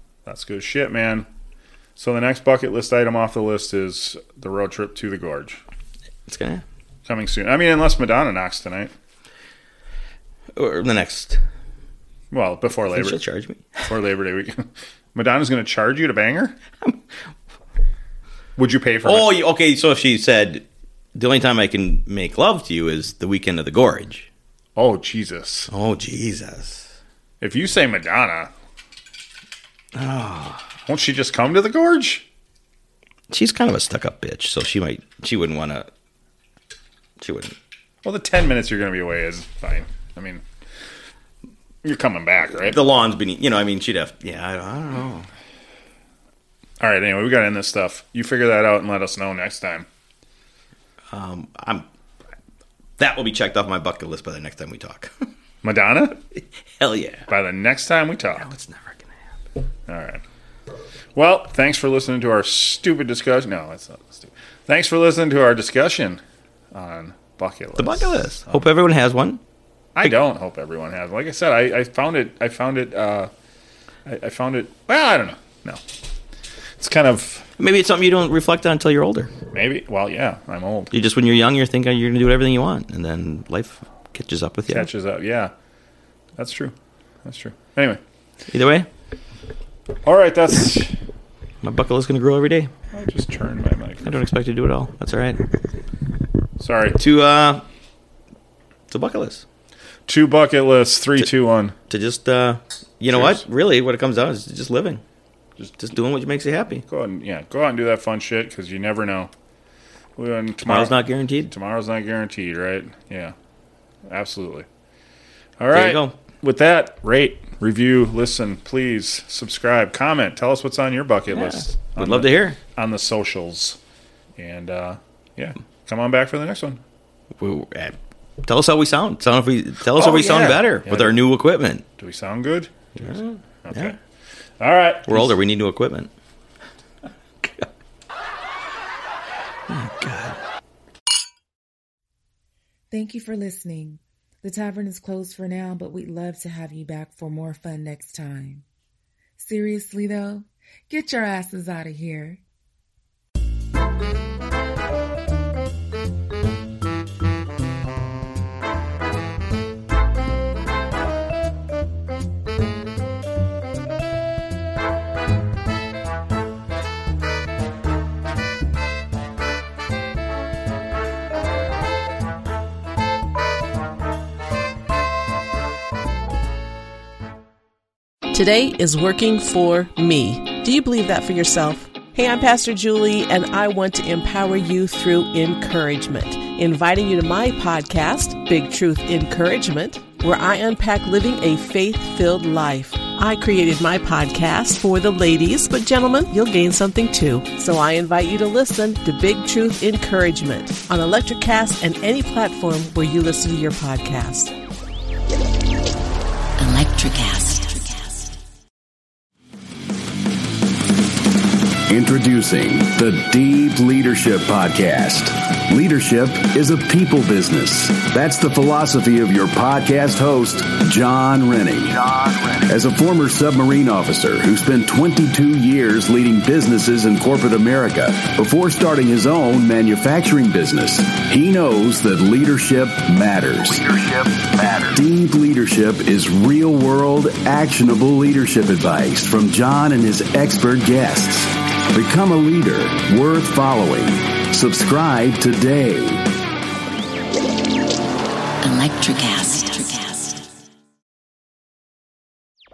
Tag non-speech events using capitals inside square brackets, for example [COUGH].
that's good shit, man. So the next bucket list item off the list is the road trip to the gorge It's gonna happen. coming soon. I mean, unless Madonna knocks tonight. or the next Well, before And she'll Labor charge me. before Labor Day weekend, [LAUGHS] Madonna's going to charge you to bang [LAUGHS] her. Would you pay for Oh, it? you- okay. So if she said, the only time I can make love to you is the weekend of the gorge. Oh Jesus! Oh, Jesus. If you say Madonna, Ah. won't she just come to the gorge? She's kind of a stuck up bitch, so she might, she wouldn't want to, she wouldn't. Well, the ten minutes you're going to be away is fine. I mean, you're coming back, right? The lawn's beneath, you know, I mean, she'd have, yeah, I, I don't know. All right. Anyway, we got to end this stuff. You figure that out and let us know next time. I'm, that will be checked off my bucket list by the next time we talk. [LAUGHS] Madonna. Hell yeah. By the next time we talk. No, it's never going to happen. All right. Well, thanks for listening to our stupid discussion. No, it's not stupid. Thanks for listening to our discussion on bucket list. The bucket list. Hope everyone has one. I don't hope everyone has. Like I said, I, I found it. I found it. Uh, I, I found it. Well, I don't know. No, it's kind of Maybe it's something you don't reflect on until you're older. maybe. Well, yeah, I'm old. You just when you're young, you're thinking you're gonna do everything you want, and then life catches up with you. Catches up. Yeah, that's true. That's true. Anyway, Either way, all right. That's. my bucket list gonna grow every day. I just turned my mic. I don't expect to do it all. That's all right. Sorry. [LAUGHS] To uh, to bucket list. Two bucket lists. Three, two, one. To just uh, you know Cheers. what? Really, what it comes down is just living, Just- just just doing what makes you happy. Go out and yeah, go out and do that fun shit because you never know. We- And tomorrow- Tomorrow's not guaranteed. tomorrow's not guaranteed, right? Yeah, absolutely. All you right. go. With that, rate, review, listen, please subscribe, comment, tell us what's on your bucket Yeah. list. Would on love the, to hear. on the socials, and uh, yeah, come on back for the next one. We, uh, tell us how we sound. Sound if we tell us Oh, if we sound yeah. better Yeah. with our new equipment. Do we sound good? Yeah. Okay. All right. We're older. We need [LAUGHS] new equipment. Oh, God. Thank you for listening. The tavern is closed for now, but we'd love to have you back for more fun next time. Seriously, though, get your asses out of here. Today is working for me. Do you believe that for yourself? Hey, I'm Pastor Julie, and I want to empower you through encouragement, inviting you to my podcast, Big Truth Encouragement, where I unpack living a faith filled life. I created my podcast for the ladies, but gentlemen, you'll gain something too. So I invite you to listen to Big Truth Encouragement on Electrocast and any platform where you listen to your podcast. Electricast. Introducing the Deep Leadership Podcast. Leadership is a people business. That's the philosophy of your podcast host, John Rennie. As a former submarine officer who spent 22 years leading businesses in corporate America before starting his own manufacturing business, he knows that leadership matters. Leadership matters. Deep leadership is real world, actionable leadership advice from John and his expert guests. Become a leader worth following. Subscribe today. Electricast.